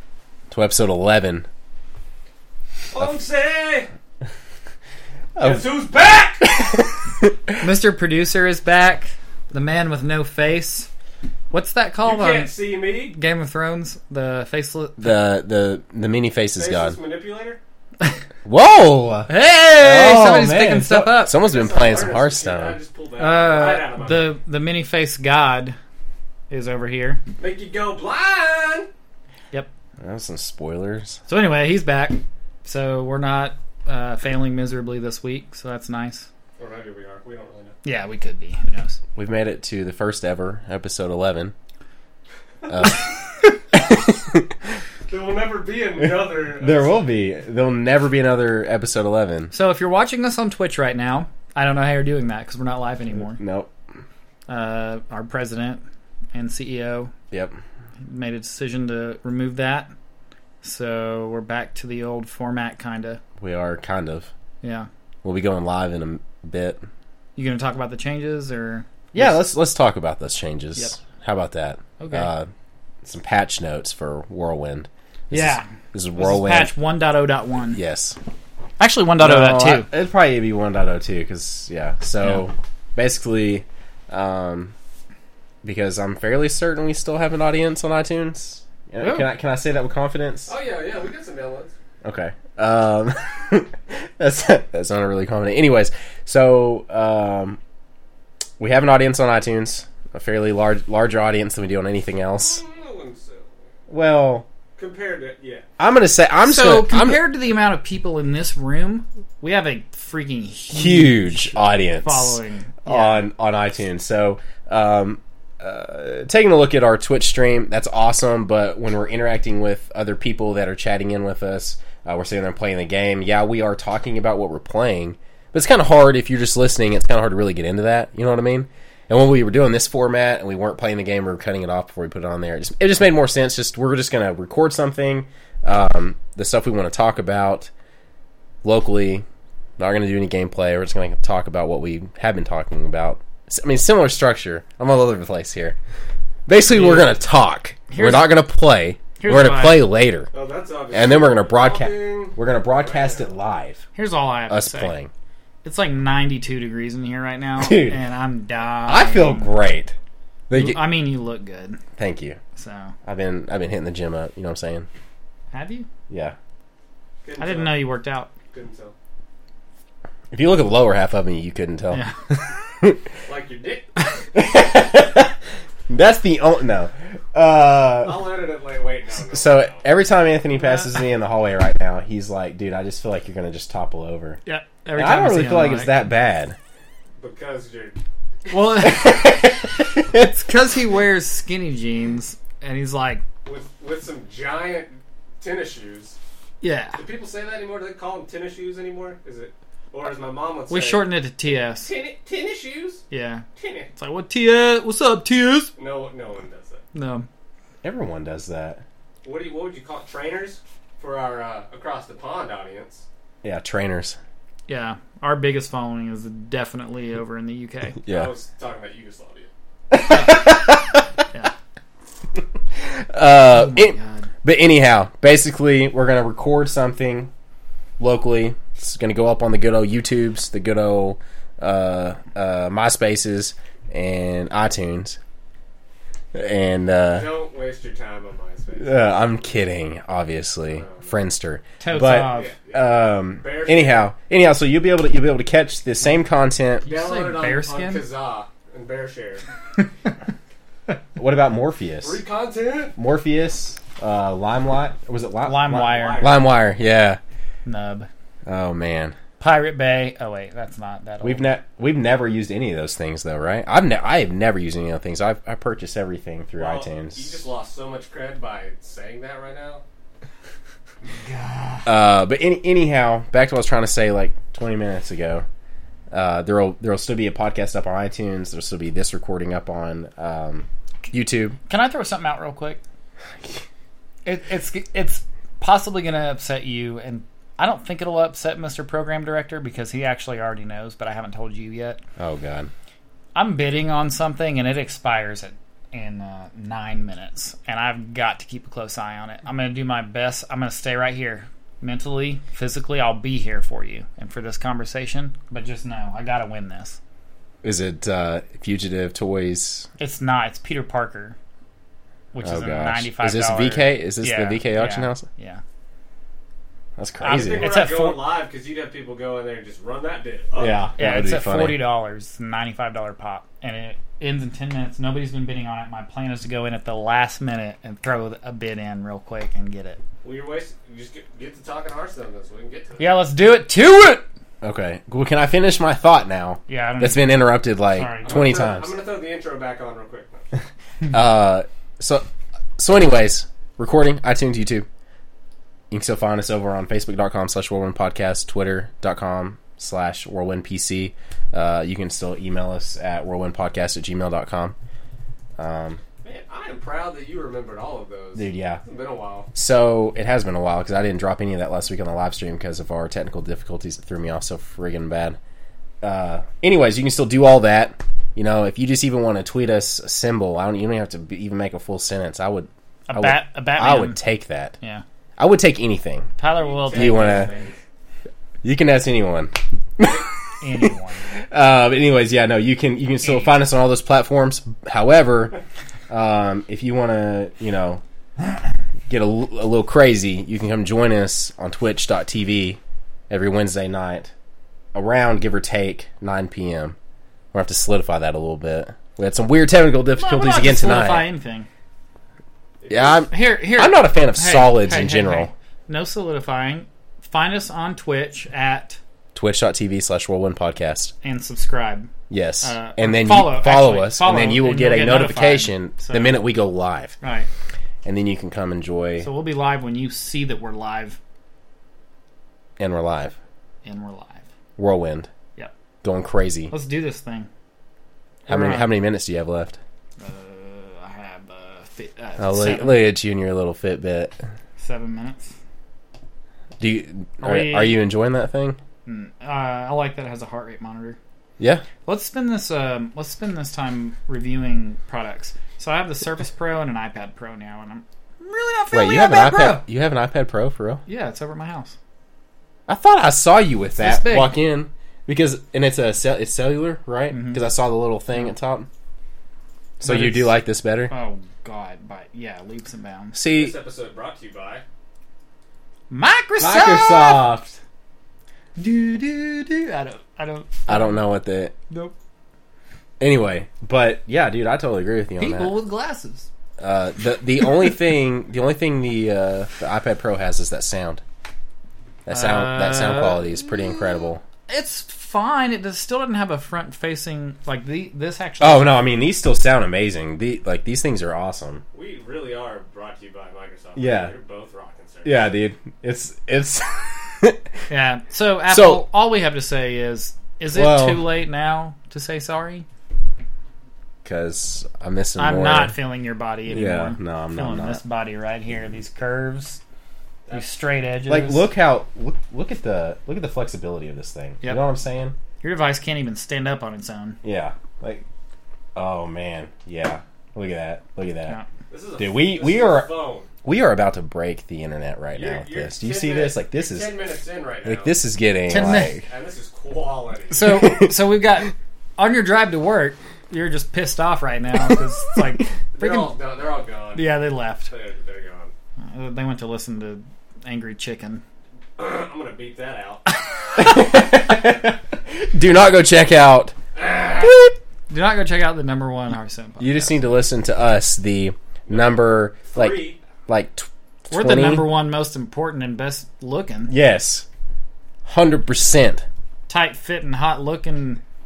to episode 11. Ponce! Oh. Guess who's back? Mr. Producer is back. The man with no face. What's that You called on can't see me. Game of Thrones? The faceless. The the the mini face is Faceless gone. manipulator. Whoa! Hey! Oh, somebody's man. picking stuff So- up. Someone's been That's playing not some artist. You can't- I Hearthstone. just pulled that right out of uh, my the the mini face god is over here. Make you go blind. Yep. That was some spoilers. So anyway, he's back. So we're not uh, failing miserably this week. So that's nice. Or maybe we are. We don't really know. Yeah, we could be. Who knows? We've made it to the first ever episode 11. There will never be another. There will be. There'll never be another episode 11. So if you're watching us on Twitch right now, I don't know how you're doing that because we're not live anymore. Nope. Uh, our president and E CEO Yep. made a decision to remove that. So we're back to the old format, kinda. We are kind of. Yeah. We'll be going live in a m- bit. You gonna talk about the changes or? Yeah, let's let's talk about those changes. How about that? Okay. Uh, some patch notes for Whirlwind. This yeah. Is, this is This is Whirlwind. patch 1.0.1. Yes. Actually, 1.0.2. I- it'd probably be 1.02 because yeah. So basically, um, because I'm fairly certain we still have an audience on iTunes. Uh, Yeah. Can I can I say that with confidence? Oh yeah, yeah. We got some downloads. Okay. Um, that's that's not a really comment. Anyways, so um, we have an audience on iTunes, a fairly large larger audience than we do on anything else. Mm, I wouldn't say- Well, Compared to yeah, I'm gonna say I'm just so gonna- I'm- compared to the amount of people in this room, we have a freaking huge huge audience following. on on iTunes. So, um, uh, taking a look at our Twitch stream, that's awesome. But when we're interacting with other people that are chatting in with us, uh, we're sitting there playing the game. Yeah, we are talking about what we're playing, but it's kind of hard if you're just listening. It's kind of hard to really get into that. You know what I mean? And when we were doing this format and we weren't playing the game, we were cutting it off before we put it on there. It just, it just made more sense. Just we're just gonna record something, um, the stuff we want to talk about locally. Not going to do any gameplay. We're just going to talk about what we have been talking about. S- I mean, similar structure. I'm all over the place here. Basically, we're going to talk. we're Here's- not going to play. We're here's going to my- play later, oh that's obvious. and then we're going to broadcast. Talking. We're going to broadcast it live. Here's all I have Us to say. playing. It's like 92 degrees in here right now, Dude. and I'm dying. I feel great. They get- I mean, you look good. thank you. So, I've been I've been hitting the gym up. You know what I'm saying? have you? Yeah. Couldn't I didn't know tell. you worked out. Couldn't tell. If you look at the lower half of me, you couldn't tell. Yeah. Like your dick. That's the only no. Uh, I'll edit it later. Wait, no. no So no. every time Anthony passes me in the hallway right now, he's like, "Dude, I just feel like you're gonna just topple over." Yeah. And Every I time don't see really him, feel like I'm it's that bad. because you're Well, it's because he wears skinny jeans, and he's like, with with some giant tennis shoes. yeah. Do people say that anymore? Do they call them tennis shoes anymore? Is it, or as my mom would say, We shortened it to TS. tenni- tennis shoes. Yeah. Tennis. It's like, what TS? What's up, TS? No, no one does that. No. everyone does that. What do you, what would you call it? trainers for our uh, across the pond audience? Yeah, trainers. Yeah. Our biggest following is definitely over in the UK. I Yeah. was talking about Yugoslavia. Yeah. Uh, it- God. but anyhow, basically, we're gonna record something locally. It's gonna go up on the good old YouTubes, the good old uh, uh, MySpaces, and iTunes. And uh, Don't waste your time on MySpace. Uh, I'm kidding, obviously. Friendster. Totes but off. Yeah, yeah. um Bear- anyhow, anyhow, so you'll be able to you'll be able to catch the same content. you say Download it on, on Bearskin? Kazaa and Bearshare. What about Morpheus? Free content. Morpheus, uh Limelight, was it Lime LimeWire. LimeWire, yeah. Nub. Oh man. Pirate Bay. Oh, wait. That's not that old. We've ne- we've never used any of those things though, right? I've ne- I have never used any of those things. I've I purchase everything through Well, iTunes. You just lost so much cred by saying that right now. Uh, but any, anyhow, back to what I was trying to say like 20 minutes ago. Uh, there'll there'll still be a podcast up on iTunes. There'll still be this recording up on um, YouTube. Can I throw something out real quick? It, it's it's possibly going to upset you, and I don't think it'll upset Mr. Program Director because he actually already knows, but I haven't told you yet. Oh God, I'm bidding on something, and it expires at in uh, nine minutes, and I've got to keep a close eye on it. I'm going to do my best. I'm going to stay right here, mentally, physically. I'll be here for you and for this conversation. But just know, I got to win this. Is it uh, Fugitive Toys? It's not. It's Peter Parker, which Oh is a gosh, ninety-five. is this VK? Is this Yeah, the VK auction yeah, house? Yeah. That's I crazy. think we're It's not at four- going live because you'd have people go in there and just run that bit. Up. yeah, Yeah, that'd it's be at funny. forty dollars, ninety-five dollar pop, and it ends in ten minutes. Nobody's been bidding on it. My plan is to go in at the last minute and throw a bid in real quick and get it. Well, you're wasting. You just get, get to talking Hearthstone though, so we can get to it. Yeah, let's do it to it. Okay, well, can I finish my thought now? Yeah, I don't. That's been interrupted like Sorry. I'm twenty I'm gonna- times. I'm gonna throw the intro back on real quick. No. Uh, so, so anyways, recording, iTunes, YouTube. You can still find us over on Facebook.com slash Whirlwind Podcast, Twitter.com slash Whirlwind PC. Uh, you can still email us at whirlwindpodcast at gmail.com. Um, Man, I am proud that you remembered all of those. dude, yeah. It's been a while. So it has been a while because I didn't drop any of that last week on the live stream because of our technical difficulties that threw me off so friggin' bad. Uh, anyways, you can still do all that. You know, if you just even want to tweet us a symbol, I don't. You don't even have to be, even make a full sentence. I would. I A would- bat. A Batman. I would take that. yeah. I would take anything. Tyler will You take want to? You can ask anyone. anyone. Uh, but anyways, yeah, no, you can you can still find us on all those platforms. However, um, if you want to, you know, get a, l- a little crazy, you can come join us on Twitch.tv every Wednesday night around give or take 9 p.m. We're gonna have to solidify that a little bit. We had some weird technical Well, we're difficulties not again to solidify tonight. Anything. Yeah, I'm, Here, here. I'm not a fan of Hey, solids hey, in hey, general. hey. No solidifying. Find us on Twitch at Twitch.tv slash Whirlwind Podcast. and subscribe. Yes, Uh, and then follow, you follow actually, us, follow, and then you will and get a you'll get notification notified. So- the minute we go live, Right. and then you can come enjoy. So we'll be live when you see that we're live, and we're live. and we're live. Whirlwind, Yep. going crazy. Let's do this thing. How many Right. how many minutes do you have left? Uh, I have uh, fi- uh, Oh, look, seven, look at you and your little Fitbit. seven minutes. Do you Are are, we- are you enjoying that thing? Mm, uh, I like that it has a heart rate monitor. Yeah. Let's spend this. Um, let's spend this time reviewing products. So I have the Surface Pro and an iPad Pro now, and I'm really not feeling Wait, you the have iPad an Pro. iPad? You have an iPad Pro for real? Yeah, it's over at my house. I thought I saw you with this that big. walk in because and it's a cell, it's cellular right because I saw the little thing at top. So Mm-hmm. But you do it's- like this better? Oh God, but yeah, leaps and bounds. See, This episode brought to you by. Microsoft. Microsoft. Do do do. I don't. I don't. I don't know what the Nope. anyway, but yeah, dude, I totally agree with you on that. People with glasses. Uh, the the only thing the only thing the uh, the iPad Pro has is that sound. That sound that sound Uh, quality is pretty incredible. It's fine. It does, still doesn't have a front facing like the this actually. Oh no, I mean these still sound amazing. The like these things are awesome. We really are brought to you by Microsoft. Yeah. You're both rocking, sir. Yeah, dude, it's it's Yeah. So Apple, So- all we have to say is, is it Well- too late now to say sorry? because I'm missing. I'm more. not feeling your body anymore. Yeah, no, I'm not. feeling I'm this not. body right here, these curves, these straight edges. Like look how look look at the look at the flexibility of this thing. You Yep. know what I'm saying? your device can't even stand up on its own. Yeah. Like, oh man, yeah. Look at that. Look at that. Yeah. This is a, Dude, we- this we is a are- phone. We are about to break the internet right now You're- with you're this. Do you 10 see minutes- this? Like this you're is ten minutes in right now. like this is getting Ten like minutes. and this is quality. So so we've got on your drive to work, you're just pissed off right now because it's like they're all freaking. done. They're all gone. Yeah, they left. They're, they're gone. Uh, They went to listen to Angry Chicken. I'm gonna beat that out. Do not go check out. Do not go check out the number one Hearthstone podcast. You just need to listen to us, the number like Three. like tw- We're 20? the number one most important and best looking, Yes, hundred percent, tight fit and hot looking.